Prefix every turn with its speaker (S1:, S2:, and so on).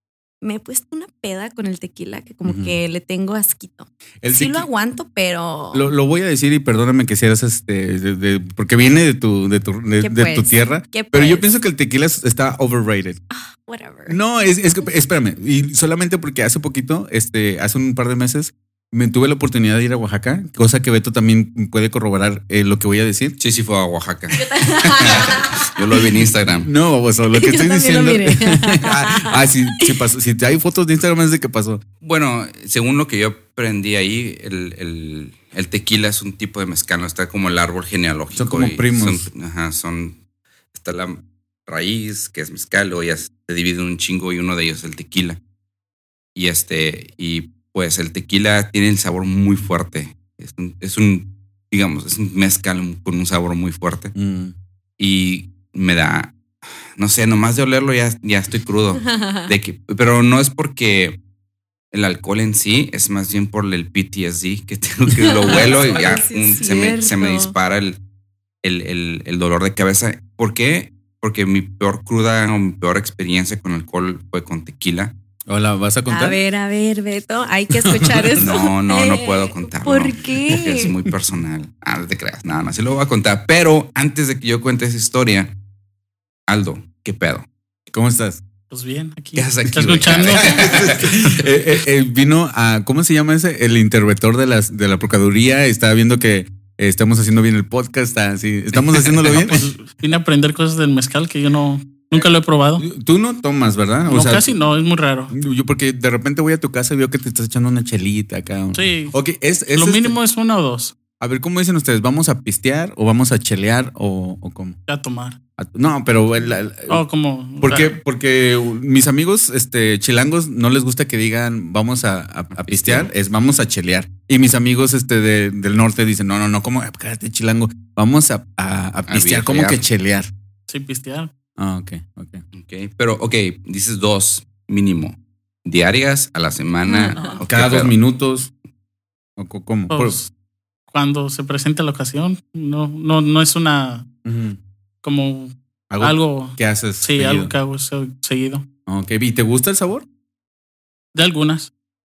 S1: me he puesto una peda con el tequila que como
S2: Ujú.
S1: que le tengo asquito.
S2: El
S1: sí lo
S2: tequi-
S1: aguanto, pero
S2: Lo, lo voy a decir y perdóname que seas este, de- de- porque viene de tu, de tu, de-
S1: ¿Qué
S2: de tu
S1: pues?
S2: tierra.
S1: ¿Qué
S2: Pero yo
S1: pues?
S2: pienso que el tequila es- está overrated.
S1: whatever.
S2: No, es, es que, espérame, y solamente porque hace poquito, este, hace un par de meses, me tuve la oportunidad de ir a Oaxaca, cosa que Beto también puede corroborar eh, lo que voy a decir.
S3: Sí, sí fue a Oaxaca. Yo lo vi en Instagram.
S2: No, baboso, lo que
S1: Yo
S2: estoy
S1: también lo
S2: diciendo.
S1: miré.
S2: ah, ah, sí, sí pasó. Si hay fotos de Instagram es de que pasó.
S3: Bueno, según lo que yo aprendí ahí, el, el- el tequila es un tipo de mezcal, ¿no? está como el árbol genealógico.
S2: Son como
S3: y
S2: primos.
S3: Son, ajá, son, está la raíz, que es mezcal, o ya se divide en un chingo y uno de ellos es el tequila. Y este, y pues el tequila tiene el sabor muy fuerte. Es un, es un digamos, es un mezcal con un sabor muy fuerte.
S2: Mm.
S3: Y me da, no sé, nomás de olerlo ya, ya estoy crudo. De que, pero no es porque el alcohol en sí, es más bien por el PTSD que tengo que lo vuelo y ya
S1: Sí,
S3: um,
S1: es
S3: se, me, se me
S1: cierto.
S3: dispara el, el, el- el dolor de cabeza. ¿Por qué? Porque mi peor cruda o mi peor experiencia con alcohol fue con tequila.
S2: Hola, ¿vas a
S1: A
S2: contar?
S1: ver, a ver, Beto, hay que escuchar eso.
S3: No, no, no puedo contarlo.
S1: ¿Por
S3: Porque
S1: qué?
S3: es muy personal. Ah, no te creas. Nada más se lo voy a contar. Pero antes de que yo cuente esa historia, Aldo, ¿qué pedo?
S2: ¿Cómo estás?
S4: Pues bien, aquí.
S3: ¿Qué haces aquí,
S4: ¿Estás
S3: güey?
S4: escuchando?
S2: Eh, eh, eh, vino a, ¿cómo se llama ese? El interventor de, las, de la Procuraduría. Estaba viendo que eh, estamos haciendo bien el podcast. Así, estamos haciéndolo bien.
S4: Pues vine a aprender cosas del mezcal que yo no nunca lo he probado.
S2: Tú no tomas, ¿verdad?
S4: no, casi no, es muy raro.
S2: Yo porque de repente voy a tu casa y veo que te estás echando una chelita acá.
S4: Sí.
S2: Ok, es, es
S4: lo
S2: este-
S4: mínimo es una o dos
S2: A ver, ¿cómo dicen ustedes? ¿Vamos a pistear o vamos a chelear o, o cómo?
S4: a tomar.
S2: A- No, pero la- la-
S4: Oh, como.
S2: Eh, ¿Por qué? Porque mis amigos este, chilangos no les gusta que digan vamos a, a- a pistear, es vamos a chelear. Y mis amigos este, de- del norte dicen, no, no, no, ¿cómo? Cállate, chilango, vamos a, a- a pistear, ¿cómo que
S3: viajear.
S2: chelear?
S4: Sí, pistear.
S2: Ah, ok, ok.
S3: Ok, pero ok, dices dos mínimo. Diarias a la semana.
S4: No, no.
S3: ¿O qué
S2: Cada dos
S3: pedo?
S2: minutos. ¿O co- cómo? Por-
S4: Pues, cuando se presenta la ocasión, no, no, no es una.
S2: Ujú.
S4: Como
S2: ¿Algo
S4: algo.
S2: que haces?
S4: Sí,
S2: seguido?
S4: algo que hago se- seguido.
S2: Ok, ¿y te gusta el sabor?
S4: De algunas.